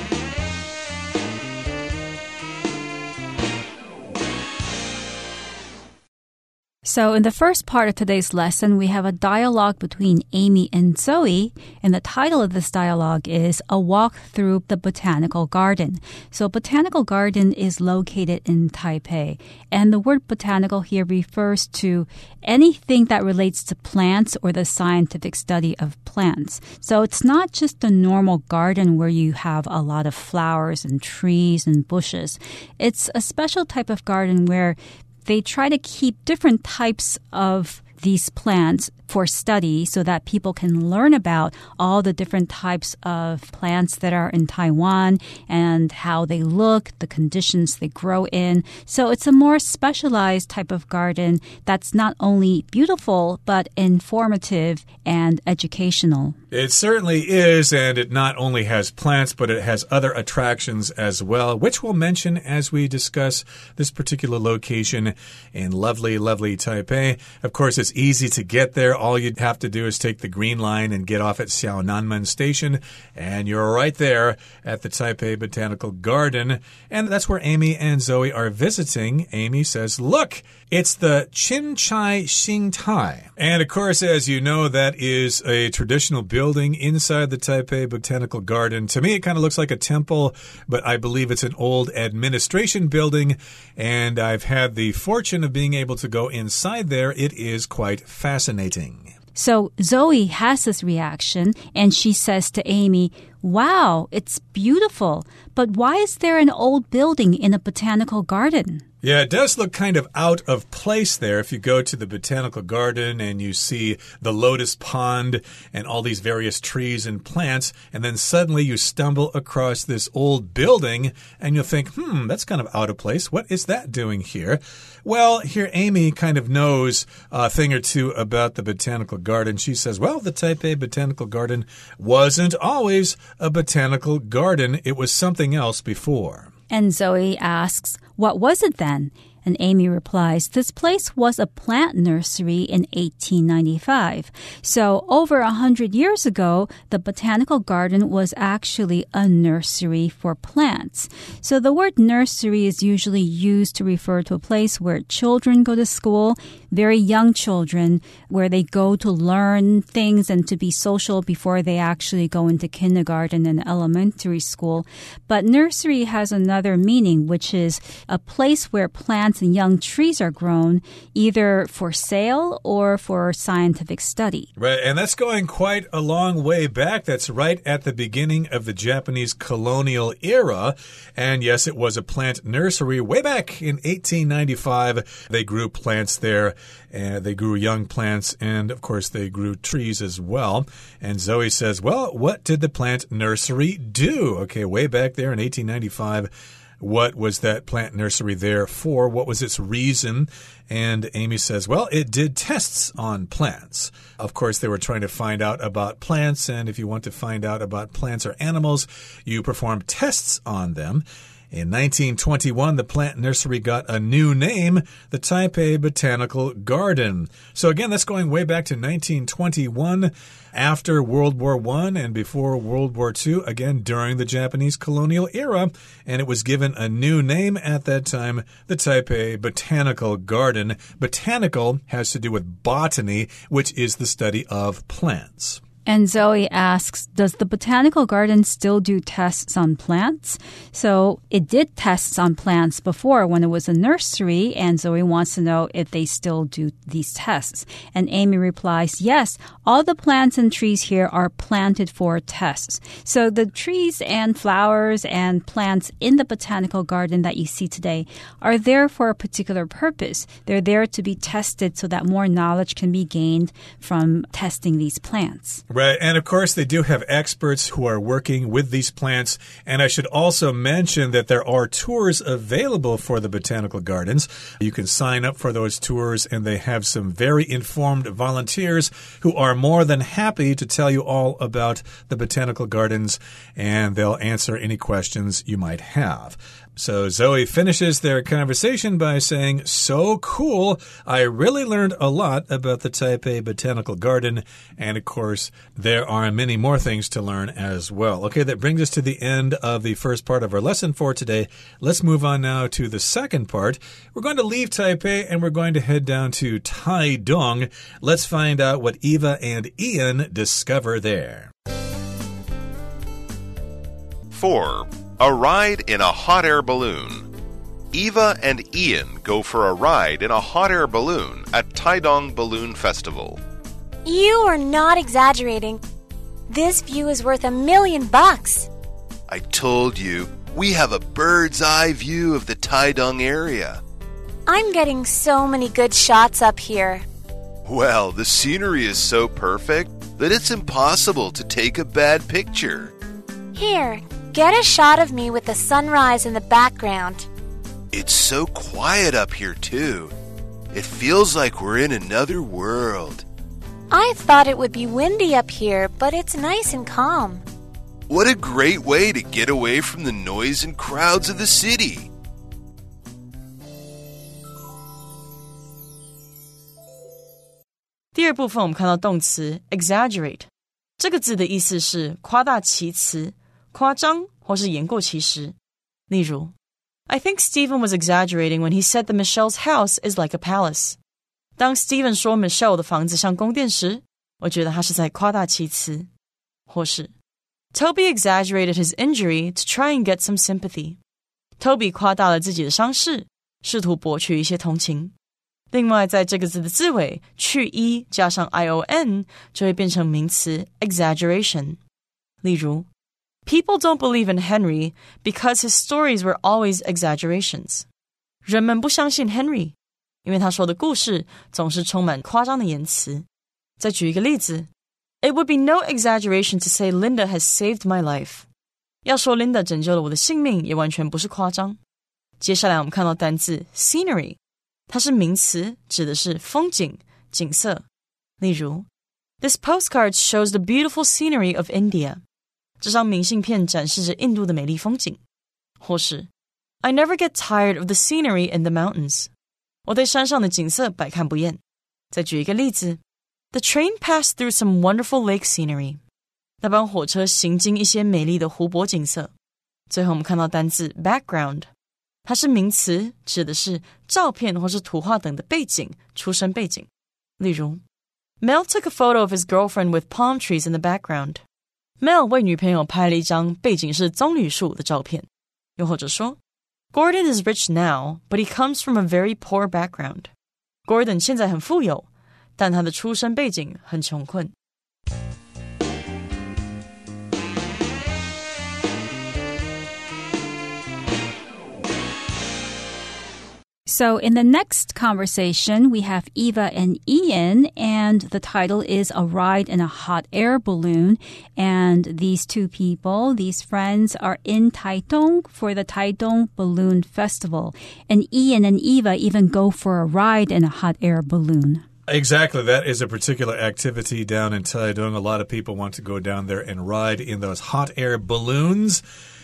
So, in the first part of today's lesson, we have a dialogue between Amy and Zoe, and the title of this dialogue is A Walk Through the Botanical Garden. So, Botanical Garden is located in Taipei, and the word botanical here refers to anything that relates to plants or the scientific study of plants. So, it's not just a normal garden where you have a lot of flowers and trees and bushes. It's a special type of garden where they try to keep different types of these plants for study so that people can learn about all the different types of plants that are in Taiwan and how they look, the conditions they grow in. So it's a more specialized type of garden that's not only beautiful, but informative and educational. It certainly is, and it not only has plants, but it has other attractions as well, which we'll mention as we discuss this particular location in lovely, lovely Taipei. Of course, it's easy to get there all you'd have to do is take the green line and get off at Xiaonanmen Station, and you're right there at the Taipei Botanical Garden. And that's where Amy and Zoe are visiting. Amy says, Look, it's the Chin Chai Xing Tai. And of course, as you know, that is a traditional building inside the Taipei Botanical Garden. To me, it kind of looks like a temple, but I believe it's an old administration building. And I've had the fortune of being able to go inside there. It is quite fascinating. So Zoe has this reaction and she says to Amy, Wow, it's beautiful, but why is there an old building in a botanical garden? Yeah, it does look kind of out of place there if you go to the botanical garden and you see the lotus pond and all these various trees and plants, and then suddenly you stumble across this old building and you'll think, hmm, that's kind of out of place. What is that doing here? Well, here Amy kind of knows a thing or two about the botanical garden. She says, well, the Taipei Botanical Garden wasn't always a botanical garden, it was something else before. And Zoe asks, What was it then? And Amy replies, This place was a plant nursery in 1895. So, over a hundred years ago, the botanical garden was actually a nursery for plants. So, the word nursery is usually used to refer to a place where children go to school, very young children, where they go to learn things and to be social before they actually go into kindergarten and elementary school. But nursery has another meaning, which is a place where plants plants and young trees are grown either for sale or for scientific study. Right, and that's going quite a long way back. That's right at the beginning of the Japanese colonial era. And yes, it was a plant nursery way back in 1895. They grew plants there, and they grew young plants, and of course, they grew trees as well. And Zoe says, Well, what did the plant nursery do? Okay, way back there in 1895 what was that plant nursery there for? What was its reason? And Amy says, well, it did tests on plants. Of course, they were trying to find out about plants. And if you want to find out about plants or animals, you perform tests on them. In 1921, the plant nursery got a new name, the Taipei Botanical Garden. So again, that's going way back to 1921 after World War I and before World War II, again during the Japanese colonial era, and it was given a new name at that time, the Taipei Botanical Garden. Botanical has to do with botany, which is the study of plants. And Zoe asks, does the botanical garden still do tests on plants? So it did tests on plants before when it was a nursery, and Zoe wants to know if they still do these tests. And Amy replies, yes, all the plants and trees here are planted for tests. So the trees and flowers and plants in the botanical garden that you see today are there for a particular purpose. They're there to be tested so that more knowledge can be gained from testing these plants. Right. And of course, they do have experts who are working with these plants. And I should also mention that there are tours available for the botanical gardens. You can sign up for those tours, and they have some very informed volunteers who are more than happy to tell you all about the botanical gardens, and they'll answer any questions you might have. So Zoe finishes their conversation by saying, So cool. I really learned a lot about the Taipei Botanical Garden. And of course, there are many more things to learn as well. Okay, that brings us to the end of the first part of our lesson for today. Let's move on now to the second part. We're going to leave Taipei and we're going to head down to Taidong. Let's find out what Eva and Ian discover there. 4. A ride in a hot air balloon. Eva and Ian go for a ride in a hot air balloon at Taidong Balloon Festival. You are not exaggerating. This view is worth a million bucks. I told you, we have a bird's eye view of the Taidong area. I'm getting so many good shots up here. Well, the scenery is so perfect that it's impossible to take a bad picture. Here, Get a shot of me with the sunrise in the background. It's so quiet up here, too. It feels like we're in another world. I thought it would be windy up here, but it's nice and calm. What a great way to get away from the noise and crowds of the city. exaggerate 夸张或是言过其实。例如，I think Stephen was exaggerating when he said that Michelle's house is like a palace。当 Stephen 说 Michelle 的房子像宫殿时，我觉得他是在夸大其词。或是，Toby exaggerated his injury to try and get some sympathy。Toby 夸大了自己的伤势，试图博取一些同情。另外，在这个字的字尾去 e 加上 i o n，就会变成名词 exaggeration。例如 People don't believe in Henry because his stories were always exaggerations. 人们不相信 Henry，因为他说的故事总是充满夸张的言辞。再举一个例子，It would be no exaggeration to say Linda has saved my life。要说 Linda 拯救了我的性命，也完全不是夸张。接下来我们看到单字 scenery，它是名词，指的是风景、景色。例如，This postcard shows the beautiful scenery of India。这张明信片展示着印度的美丽风景，或是 "I never get tired of the scenery in the mountains"，我对山上的景色百看不厌。再举一个例子，"The train passed through some wonderful lake scenery"，那班火车行经一些美丽的湖泊景色。最后我们看到单字 background，它是名词，指的是照片或是图画等的背景、出身背景。例如，Mel took a photo of his girlfriend with palm trees in the background。Mel 为女朋友拍了一张背景是棕榈树的照片。又或者说，Gordon is rich now, but he comes from a very poor background。Gordon 现在很富有，但他的出生背景很穷困。So, in the next conversation, we have Eva and Ian, and the title is A Ride in a Hot Air Balloon. And these two people, these friends, are in Taitung for the Taitung Balloon Festival. And Ian and Eva even go for a ride in a hot air balloon. Exactly. That is a particular activity down in Taitung. A lot of people want to go down there and ride in those hot air balloons